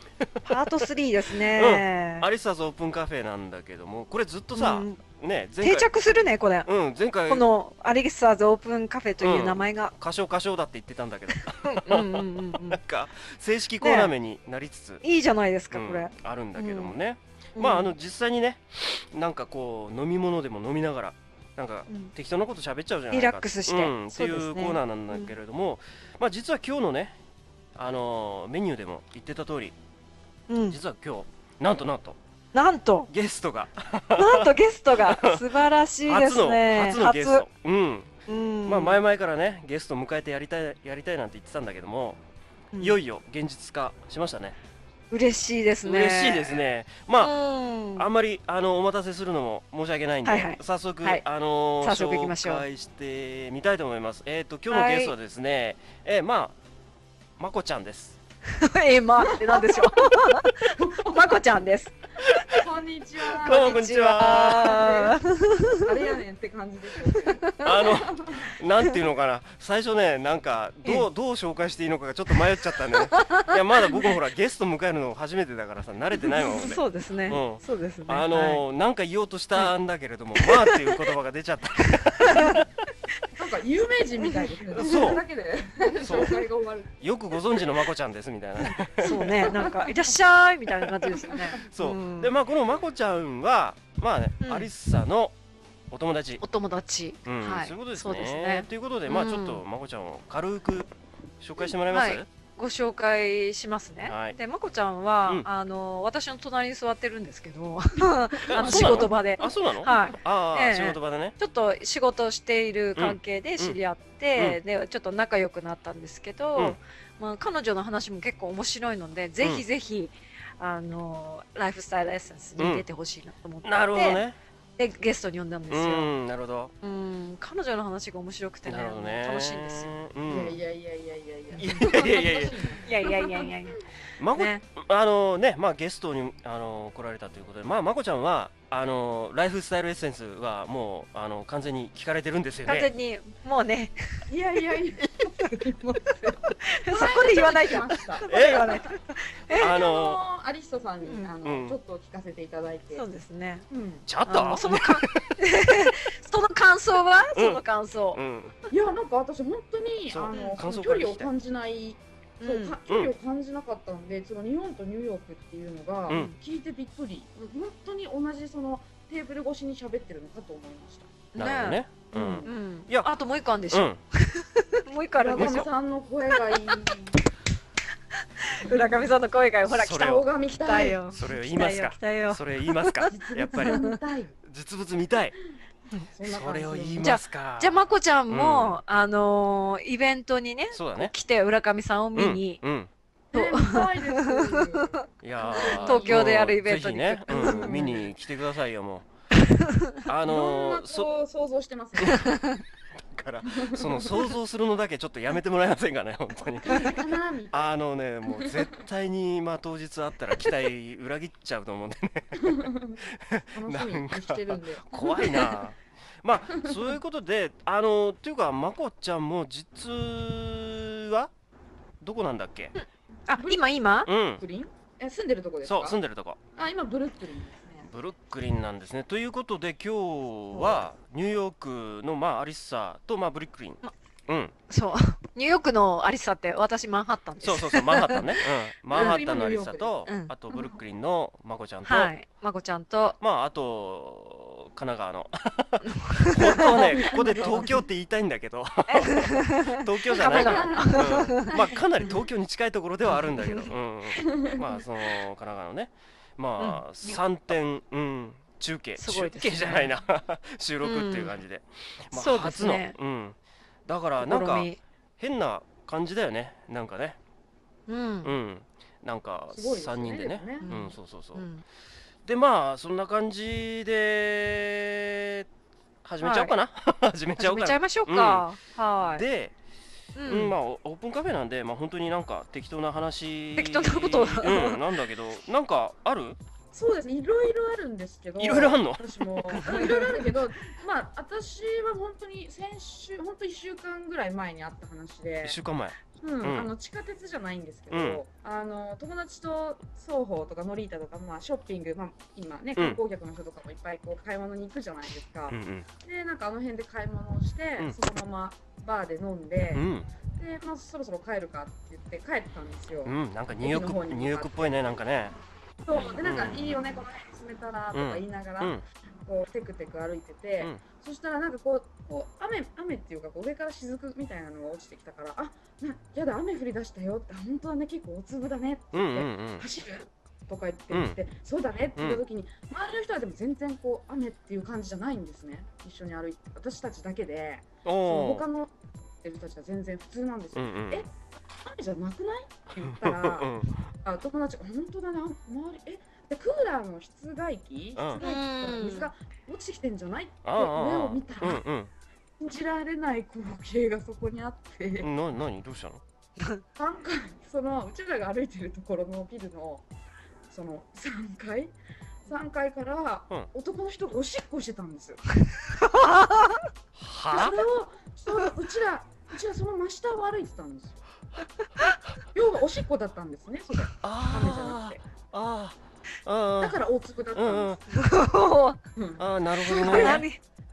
パート3ですね。アリサズオープンカフェなんだけどもこれずっとさ、うんね前定回着するね、これ。うん前回このアリスターズオープンカフェという名前が。歌唱歌唱だって言ってたんだ けどうんうんうんうんなんか正式コーナー名になりつつ、いいじゃないですか、うんこれ。あるんだけどもね、まああの、実際にねなんかこう飲み物でも飲みながらなんかうん適当なこと喋っちゃうじゃないリラックスしてうん、っていそうですうねコーナーなんだけれども、まあ実は今日のねあのーメニューでも言ってた通りうん、実は今日なんとなんとなんと、ゲストがなんとゲス トが素晴らしいで初すの、ね。初のゲスト、うん初うん、まあ前々からねゲスト迎えてやりたいやりたいなんて言ってたんだけども、いよいいよ現実化しましたね嬉しいですね。嬉しいです。ねまあ、うん、あんまりあのお待たせするのも申し訳ないんで、はいはい早速、はいあのー早速行きましょう紹介してみたいと思いますえっ、と今日のゲストはですね、えーまあまこちゃんです えー、まあ、ってなんでしょう。 まこちゃんです。こんにちどうは。もこんにちはこんにちは。あれやねんって感じですよね。あの、なんていうのかな、最初ね、なんか、どう、どう紹介していいのかがちょっと迷っちゃったね。いや、まだ僕もほら、ゲスト迎えるの初めてだからさ、慣れてないもん、俺。そうですね。うんそうですね。あはいのなんか言おうとしたんだけれども、 まあっていう言葉が出ちゃった。なんか有名人みたいですね。そうそれだけでそう紹介が終わる。よくご存知のまこちゃんですみたい な。そうね、なんかいらっしゃいみたいな感じですよね。そう、んで、まあ、このまこちゃんは、まあね、うんアリッサのお友達。 お友達。うん、はいそういうことですそうね。ですねということで、まあ、うんちょっとまこちゃんを軽く紹介してもらえます。うんはご紹介しますね。はいで、まこちゃんは、うんあの、私の隣に座ってるんですけど、えあのそう仕なの事場で。あ、そうなの。はい。ああ、ええ仕事場でね。ちょっと仕事をしている関係で知り合って、で、ちょっと仲良くなったんですけど、うんまあ、彼女の話も結構面白いので、ぜひぜひ、あの、ライフスタイルエッセンスに出てほしいなと思って、なるほどね。で、ゲストに呼んだんですうよ。ん、なるほど。うん、彼女の話が面白くてね、なるほどね。楽しいんですよ。。うんいやい。やいやいやいやいや。いやいやいや楽しいやいやいやい やいまや。こ、ね、あのね、まあゲストにあの来られたということで、まあまこちゃんはあのライフスタイルエッセンスはもうあの完全に聞かれてるんですよ完ね。全に、もうね、い。いやいやいや。 そこで言わないと。この間ちょっと聞きました。え言わないと。ああののアリストさんにあうんのちょっと聞かせていただい てそ。うですね。うんちょっあのと。そのか その感想は、うんその感想う、ん。いやなんか私本当にあそうの感想距から聞きたい離を感じなうい。んそうか距離を感じなかったので、その日本とニューヨークっていうのがうん聞いてびっくり。本当に同じそのテーブル越しに喋ってるのかと思いました。なるほどね。ううんん。うんいやあともう一個あるんでしうょ、ん。 もう一個ある村んでし上ょさんの声がいい。浦上さんの声がほらそ来れたをよ動画見来たたい。よそれを言いますか来。たよ来それ言いますか。やっ ぱり実物見たい。実物見たい。そんなそ感じれを言いじゃまあすか。たじゃあまこちゃんも、あのーイベントにねそうだね。来て浦上さんを見うんに、うん。ね見たいです。いやー東京でやるイベントにもうぜひね、ううんん、見に来てくださいよ もうああののー、そそう想像してますね。っからその想像するのだけちょっとやめてもらえませんかね本当にかなみたいあのねもう絶対にまあ当日あったら期待裏切っちゃうと 思うんでな楽しみにしてるんで。怖いなまあそういうことであのっていうかまこちゃんも実はどこなんだっけあ今今うんブルックリン？え住んでるとこですそか？う住んでるとこあ今ブルックリンですブルックリンなんですねということで今日はニューヨークのまあアリッサとまあブルックリンうんそう ニューヨークのアリサって私マンハッタンですそうそうそう、マンハッタンね。うん、マンハッタンのア ブルックリンのニューリヨーサクと、うんあとブルックリンのまこちゃんと、はいまこちゃんとまああと神奈川の。本当は ね、ここで東京って言いたいんだけど、東京じゃないか神ら、うんまあかなり東京に近いところではあるんだけど、うんうんまあその神奈川のね、まあ三点、うん、中継、すごい中ですね継じゃない な、収録っていう感じで、うんまそあうで初すの、ねうん、だからなん試かみ変な感じだよね、なんかね。うんうん、なんかね。すごいですね。 3人でね。もううんん、そうそうそう。うんで、まあ、そんな感じで、始めちゃおうかな。 始めちゃ始おうめちゃかいましょうか、はな。いで、ううんまあ、オオープンカフェなんで、まあ、本当になんか適当な話。適当なことをうん、なんだけど、なんかあるそうですね。いろいろあるんですけど。いろいろあんの私もいろいろあるけど、まあ私は本当に先週本当一週間ぐらい前にあった話で ?1、週間前。うんうんあの地下鉄じゃないんですけど、うんあの友達と双方とかノリータとかまあショッピングまあ今ねうん観光客の人とかもいっぱいこう買い物に行くじゃないですか。うんでなんかあの辺で買い物をして、うんそのままバーで飲んでう、ん。でまあそろそろ帰るかって言って帰ってたんですよ。うん、うん、なんかニューヨー駅の方ク、にニューヨークっぽいね、なんかね。そうでなんかうんいいよねこの辺に住めたらとか言いながら、うん、こうテクテク歩いてて、うんそしたらなんかこうこう雨雨っていうかこう上から雫みたいなのが落ちてきたからあなやだ雨降り出したよって本当はね結構大粒だねってうん、う言って、ん、うん。走るとか言って言って、そうだねって言った時に、周りの人はでも全然こう雨っていう感じじゃないんですね一緒に歩いて私たちだけでそのお他ー。の人たちは全然普通なんですうよ、ん、うん。え雨じゃなくないって言っうたん、らうんあ友達が本当だね、あ周り、え、でクーラーの室外機、室うん外機から水が落ちてきてんじゃないって、ああ上を見たあら、うん、信じられない光景がそこにあって、う3ん。な、なに、どうしたの階、その、うちらが歩いてるところのビルの、その3階、3階から、うん男の人がおしっこしてたんですよ。はでそれをそのうちらうちらその真下を歩いてたんですよ要はおしっこだったんですねそれ雨じゃなあくてあああだから大粒だったんです、うんああなるほどね 何